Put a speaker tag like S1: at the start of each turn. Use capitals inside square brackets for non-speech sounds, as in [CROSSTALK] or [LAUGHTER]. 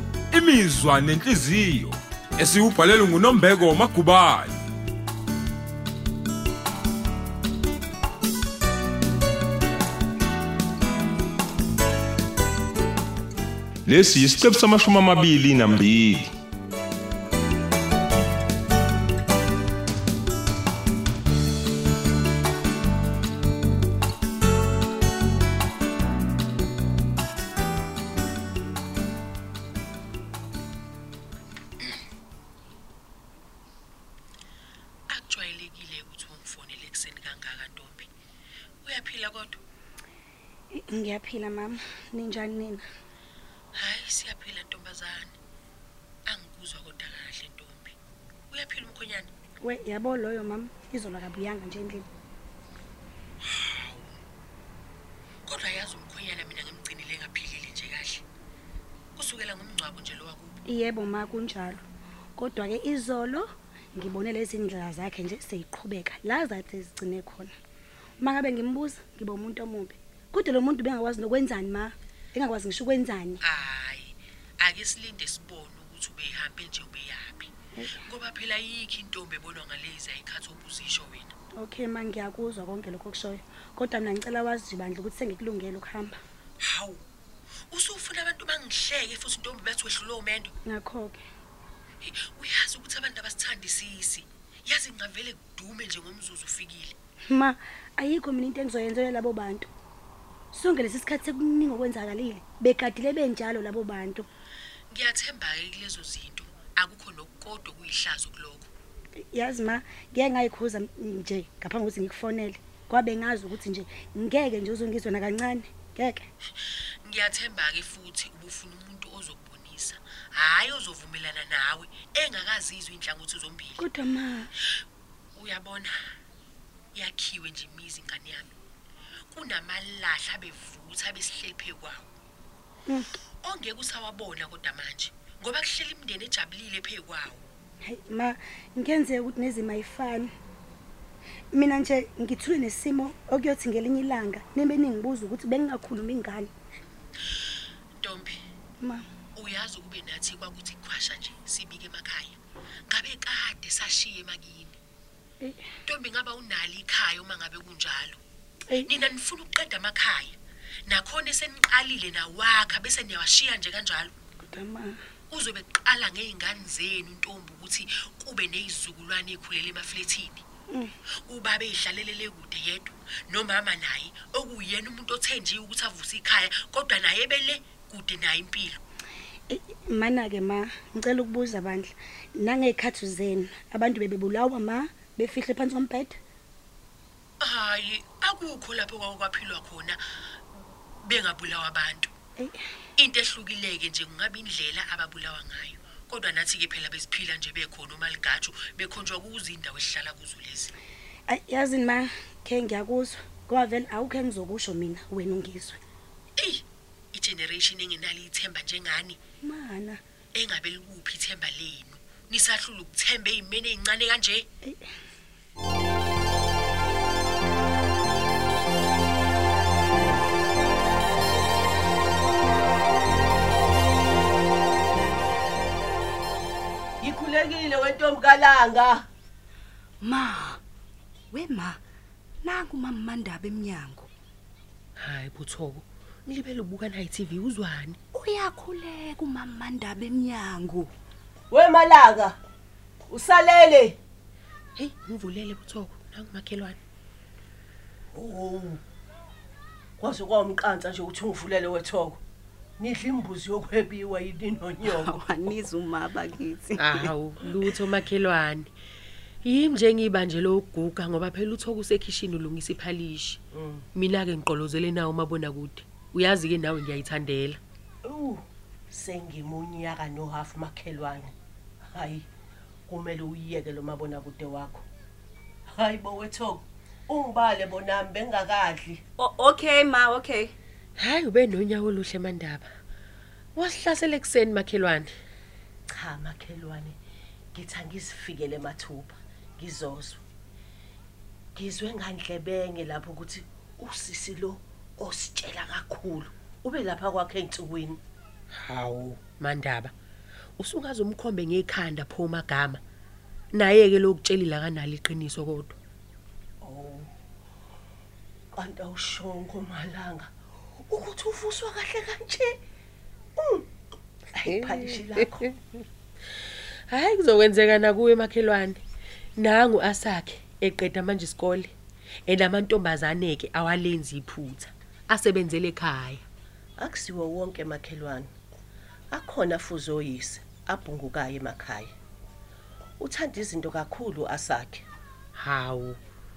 S1: imizwa nenhliziyo esiubhalelwe nguNombeko Magubane. Lesi yisiqephu samashumi amabili nambili.
S2: Ekuseni kangaka ntombi? Uyaphila kodwa?
S3: Ngiyaphila mama. Ninjani nina?
S2: hayi siyaphila ntombazane. Angikuzwa kodwa kahle ntombi. Uyaphila umkhonyana
S3: We yabo loyo mama. Izola kabuyanga nje endlini.
S2: kodwa yazi umkhonyana mina ngimgcinile ngaphilile nje kahle. Kusukela ngomngcwabo nje lo wakubo.
S3: Yebo ma kunjalo. Kodwa ke izolo ngibone lezi indlela zakhe nje seyiqhubeka la zathi zigcine khona. Uma ngabe ngimbuza ngiba umuntu omubi. Kodwa lo muntu bengakwazi nokwenzani ma? Engakwazi ngisho ukwenzani?
S2: hayi ake silinde sibone ukuthi ubeyihambe nje ubeyaphi ngoba phela yikho intombi ebonwa ngalezi ayikhathi obuzisho wena
S3: Okay ma ngiyakuzwa konke lokho kushoyo. Kodwa mina ngicela wazi bandla ukuthi sengikulungele ukuhamba.
S2: hawu usufuna abantu bangihleke futhi intombi bathi wehlule umendo
S3: Ngakho ke
S2: Hey, uyazi ukuthi abantu abasithanda isisi yazi ngavele kudume nje ngomzuzu ufikile
S3: ma ayikho mina into engizoyenza labo bantu. Sonke lesisikhathi sekuningi okwenzakalile. Begadile benjalo labo bantu.
S2: ngiyathemba-ke kulezo zinto akukho nokukodwa kuyihlazo kulokho
S3: yazi ma ngeke ngayikhuza nje ngaphambi kokuthi ngikufonele kwabe ngazi ukuthi nje ngeke nje uzongizwa nakancane ngeke
S2: ngiyathemba-ke futhi ubufuna umuntu ozokubonisa hhayi ozovumelana nawe engakazizwa inhlangothi zombili.
S3: Kodwa ma
S2: uyabona yakhiwe nje imizi ingane yami. Kunamalahla abevutha besihleli phe kwawo.
S3: Mm.
S2: ongeke usawabona kodwa manje ngoba kuhleli imindeni ejabulile phe kwawo.
S3: Hayi ma ngenzeka ukuthi nezimo ayifani. Mina nje ngithule nesimo okuyothi ngelinye ilanga nembe ningibuza ukuthi bengingakhuluma ingane
S2: ntombi
S3: ma.
S2: Uyazi ukube nathi kwakuthi khwasha nje sibike emakhaya. Ngabe kade sashiye emakini
S3: Eh.
S2: ntombi ngaba unalo ikhaya uma ngabe kunjalo? Nina nifuna ukuqeda amakhaya. Nakhona eseniqalile nawakha bese niyawashiya nje kanjalo.
S3: Kodwa ma
S2: uzobe kuqala ngey'ngane zenu ntombi ukuthi kube neyizukulwane ey'khulele emaflethini.
S3: Mm.
S2: ubaba ey'hlalelele kude yedwa nomama naye okuyena umuntu othenjiwe ukuthi avuse ikhaya kodwa naye ebele kude naye impilo.
S3: Mana-ke ma ngicela ukubuza bandla nangey'khathi zenu abantu bebebulawa ma befihle phansi kombhede?
S2: Hayi akukho lapho kwakwaphilwa khona bengabulawa abantu. Into ehlukileke nje kungaba indlela ababulawa ngayo. Kodwa nathi-ke phela besiphila nje bekhona umaligatshu bekhonjwa kuzo indawo esihlala kuzo lezi.
S3: Ay, yazini ma khe ngiyakuzwa ngoba vele awukho engizokusho mina wena ungizwe.
S2: Eyi igeneration engenalo ithemba njengani
S3: mana
S2: engabe likuphi ithemba lenu nisahlula ukuthemba ey'meni ey'ncane kanje.
S4: Ngikhulekile wentombi kalanga.
S5: Ma, wema, nangu mama Mandaba eminyango.
S2: hayi buthoko nilibele ubuka nayi TV uzwani
S5: Uyakhuleka umama Mandaba eminyango.
S4: Wemalanga. Usalele.
S2: heyi ngivulele buthoko nangumakhelwane
S4: Oh. Kwaze kwamqansa nje ukuthi ungivulele wethoko. Nidla imbuzi yokhwebiwa yini nonyoko. [LAUGHS]
S5: Awaniza umaba kithi.
S2: hawu lutho makhelwane yimi nje ngiyibanjele ukuguga ngoba phela uthoko usekhishini ulungisa iphalishi
S4: Mm.
S2: mina-ke ngiqolozele nawo umabona kude uyazi-ke nawe ngiyayithandela
S4: Uh, sengimunyaka no half makhelwane. Hayi, kumele uyiyeke lo mabona kude wakho. Hayi bo wethoko. Ungibale bonami bengakadli.
S5: Okay ma, okay.
S2: hhayi ube nonyawo oluhle mandaba wasihlasela ekuseni makhelwane
S4: Cha makhelwane. Ngithi angizifikele mathupha. Ngizozwa. Ngizwe ngandlebenge lapho ukuthi usisi lo ositshela kakhulu ube lapha kwakhe einsukwini
S2: hawu. Mandaba usungaze umkhombe ngekhanda pho magama naye ke lokutshelila kanali iqiniso kodwa.
S4: Oh kanti awushongo malanga. Ukuthi uvuswa kahle kanje? Mm. ayiphalishi lakho.
S2: Hayi kuzokwenzeka nakuwe emakhelwane nangu asakhe eqeda manje isikole enamantombazane ke awalenzi iphutha. Asebenzele ekhaya.
S4: Akusiwo wonke emakhelwane akhona futhi oyise abhungukayo emakhaya. Uthanda izinto kakhulu asakhe.
S2: Hawu